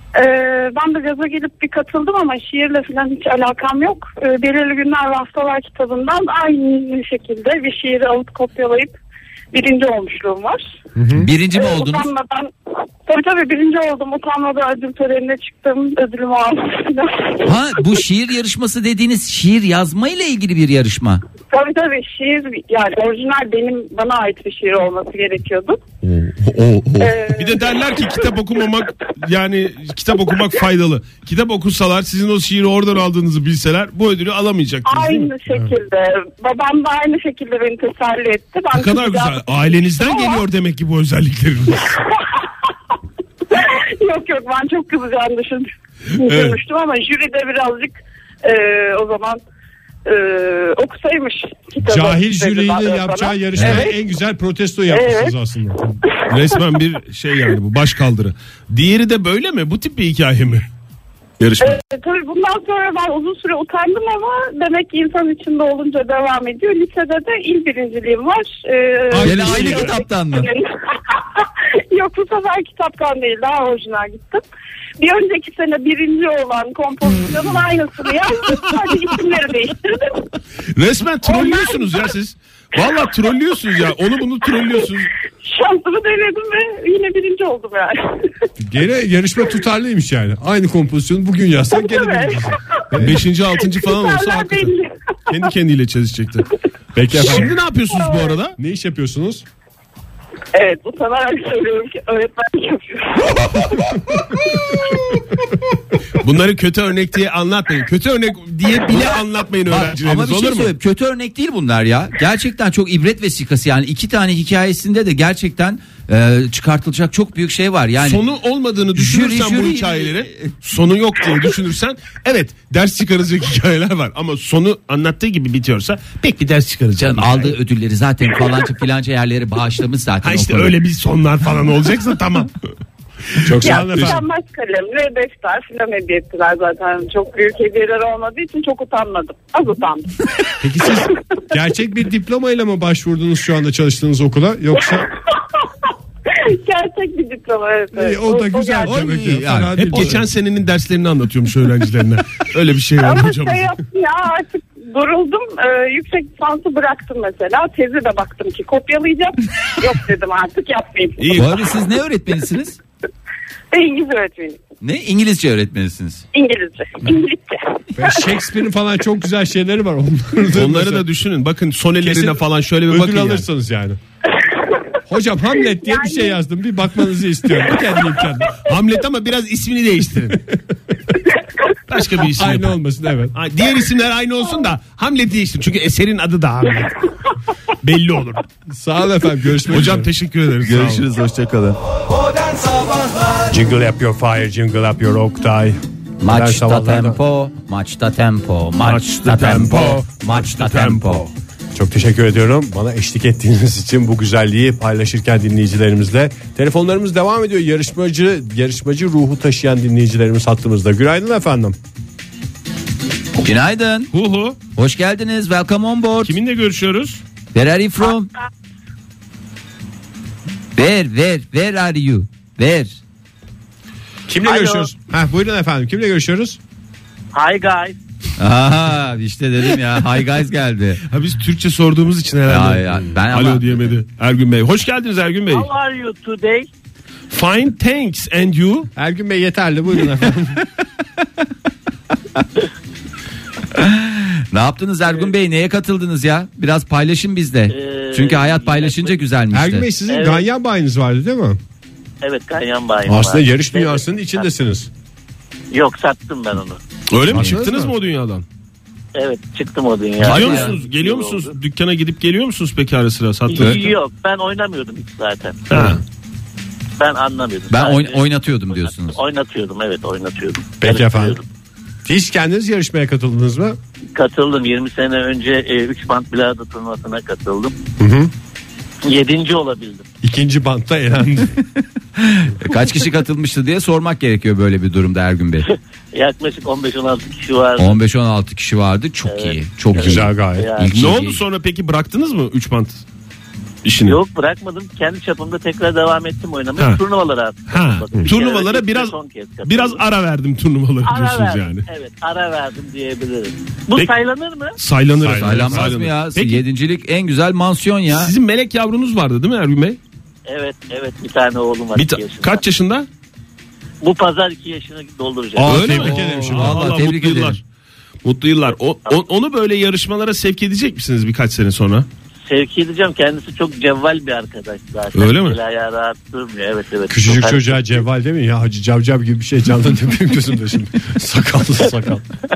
Ee, ben de gaza gelip bir katıldım ama şiirle falan hiç alakam yok. Ee, belirli günler ve haftalar kitabından aynı şekilde bir şiiri alıp kopyalayıp birinci olmuşluğum var. Birinci mi Evet, oldunuz? Utanmadan, tabii tabii birinci oldum. Utanmadan ödül törenine çıktım. Ödülümü aldım. Ha bu şiir yarışması dediğiniz şiir yazma ile ilgili bir yarışma. tabii tabii şiir yani orijinal benim bana ait bir şiir olması gerekiyordu. Ee, Bir de derler ki kitap okumamak yani kitap okumak faydalı. Kitap okusalar sizin o şiiri oradan aldığınızı bilseler bu ödülü alamayacaktınız değil mi? aynı şekilde. Babam da aynı şekilde beni teselli etti. Ben Ne kadar kızacağım. güzel. Ailenizden geliyor demek ki bu özellikleriniz. yok yok ben çok kızacağını düşün- düşünmüştüm ama jüri de birazcık e, o zaman e, okusaymış kitabı. Cahil dedi jüriyle bana. yapacağı yarışmaya Evet. E, en güzel protesto yapmışsınız aslında. Resmen bir şey yani bu baş kaldırı. Diğeri de böyle mi? Bu tip bir hikaye mi? Yarışma. E, Tabii bundan sonra ben uzun süre utandım ama demek ki insan içinde olunca devam ediyor. Lisede de il birinciliğim var. Ee, Gene şey aynı kitaptan mı? Yok bu sefer kitaptan değil daha orijinal gittim. Bir önceki sene birinci olan kompozisyonun aynısını yazdım. Sadece isimleri değiştirdim. Resmen trollüyorsunuz ya siz. Valla trollüyorsunuz ya. Onu bunu trollüyorsunuz. Şansımı denedim ve yine birinci oldum yani. Gene yarışma tutarlıymış yani. Aynı kompozisyonu bugün yazsak gene Tabii. bilir. Beşinci, altıncı falan olsa Kriterler hakikaten. belli. Kendi kendiyle çelişecekti. Peki efendim. Şimdi ne yapıyorsunuz bu arada? Ne iş yapıyorsunuz? Evet utanarak söylüyorum ki öğretmenlik yapıyorum. Bunları kötü örnek diye anlatmayın. Kötü örnek diye bile anlatmayın Bak, ama öğrencileriniz bir şey olur mu? söyleyeyim. Kötü örnek değil bunlar ya. Gerçekten çok ibret vesikası yani. iki tane hikayesinde de gerçekten e, çıkartılacak çok büyük şey var. Yani Sonu olmadığını düşünürsen Jüri, bu jüri- hikayelerin sonu yok diye düşünürsen evet ders çıkaracak hikayeler var ama sonu anlattığı gibi bitiyorsa pek bir ders çıkaracak. Canım aldığı ödülleri zaten falanca filanca yerlere bağışlamış zaten. Ha o işte şey. konuda. öyle bir sonlar falan olacaksa tamam. Çok sağ Ya olun efendim. utanmaz kalem ve defter filan hediye ettiler zaten. Çok büyük hediyeler olmadığı için çok utanmadım. Az utandım. Peki siz gerçek bir diplomayla mı başvurdunuz şu anda çalıştığınız okula yoksa Gerçek bir diploma evet. evet. E, o da güzel gerçek. demek Oy, ya. Fena yani değil. hep geçen senenin derslerini anlatıyormuş öğrencilerine. Öyle bir şey var Ama hocam. şey yaptım ya artık duruldum. Ee, yüksek lisansı bıraktım mesela. Tezi de baktım ki kopyalayacağım. Yok dedim artık yapmayayım. Bu arada siz ne öğretmenisiniz? Ben İngiliz öğretmeniyim. Ne İngilizce öğretmenisiniz? İngilizce. İngilizce. Ve Shakespeare'in falan çok güzel şeyleri var. Onları da, Onları da düşünün. Bakın sonelerine Kesin falan şöyle bir bakın. ödül yani. alırsınız yani. Hocam Hamlet diye bir şey yazdım. Bir bakmanızı istiyorum. Bu kendi imkanım. Hamlet ama biraz ismini değiştirin. Başka bir isim Aynı yapın. olmasın evet. Ay, Diğer isimler aynı olsun da Hamlet değiştir. Çünkü eserin adı da Hamlet. Belli olur. Sağ olun efendim. Görüşmek Hocam teşekkür ederiz. Sağ olun. Görüşürüz hoşçakalın. Modern Sabahlar Jingle up your fire, jingle up your Oktay. Maçta tempo, maçta tempo, maçta tempo, maçta tempo. Çok teşekkür ediyorum. Bana eşlik ettiğiniz için bu güzelliği paylaşırken dinleyicilerimizle. Telefonlarımız devam ediyor. Yarışmacı yarışmacı ruhu taşıyan dinleyicilerimiz hattımızda. Günaydın efendim. Günaydın. Hu hu. Hoş geldiniz. Welcome on board. Kiminle görüşüyoruz? Where are you from? Where, where, where are you? Where? Kimle görüşüyoruz? Heh, buyurun efendim. Kimle görüşüyoruz? Hi guys. Aha işte dedim ya. Hi guys geldi. Ha biz Türkçe sorduğumuz için herhalde. herhalde. Ya, ya, ben Alo ama- diyemedi. Ergün Bey. Hoş geldiniz Ergün Bey. How are you today? Fine thanks and you? Ergün Bey yeterli. Buyurun efendim. Ne yaptınız Ergun Bey? Neye katıldınız ya? Biraz paylaşın bizde. Ee, Çünkü hayat paylaşınca güzelmiş. de. Ergün Bey sizin Evet. ganyan bayınız vardı değil mi? Evet Ganyan Bayram. Aslında var. yarış dünyasının Evet, içindesiniz. sat- Yok sattım ben onu. Öyle mi? Anladınız Çıktınız mı? mı o dünyadan? Evet çıktım o dünyaya. Gidiyor ya. musunuz? Geliyor Yıl musunuz? oldu. Dükkana gidip geliyor musunuz peki ara sıra sattığınız? Yok ben oynamıyordum hiç zaten. Ha. Ben anlamıyordum. Ben oyn- Sadece oynatıyordum diyorsunuz. Oynatıyordum evet oynatıyordum. Peki efendim. Karıştırıyordum. Hiç kendiniz yarışmaya katıldınız mı? Katıldım 20 sene önce 3 band bilardo turnuvasına katıldım. 7. olabildim. İkinci bantta elendi. Kaç kişi katılmıştı diye sormak gerekiyor böyle bir durumda Ergün Bey. Yaklaşık 15-16 kişi vardı. 15-16 kişi vardı. Çok Evet. iyi. Çok iyi. Güzel gayet. Yani- İlk şey Ne iyi. oldu sonra peki bıraktınız mı 3 bant işini? Yok bırakmadım. Kendi çapımda tekrar devam ettim Ha. oynamaya. Turnuvalara artık. Ha. katıldım. Bir Turnuvalara kere ve biraz- son kez katıldım. Biraz ara verdim turnuvaları ara diyorsunuz verdim. yani. Evet ara verdim diyebilirim. Bu Peki- saylanır mı? Saylanır. efendim, Saylanmaz saylanır. mı ya? Peki, Yedincilik en güzel mansiyon ya. sizin melek yavrunuz vardı değil mi Ergün Bey? Evet evet bir tane oğlum var. Bir iki ta- yaşında. kaç yaşında? Bu pazar 2 yaşını dolduracak. Aa, Öyle tebrik mi? ederim Oo, şimdi. Vallahi vallahi tebrik mutlu yıllar. ederim. Mutlu yıllar. O- o- onu böyle yarışmalara sevk edecek misiniz birkaç sene sonra? Sevki edeceğim. Kendisi çok cevval bir arkadaş zaten. Öyle mi? El ayağı rahat durmuyor. Evet evet. Küçücük Çok- çocuğa cevval değil mi? Ya Hacı Cavcav gibi bir şey canlandı benim gözümde şimdi. Sakallı sakal.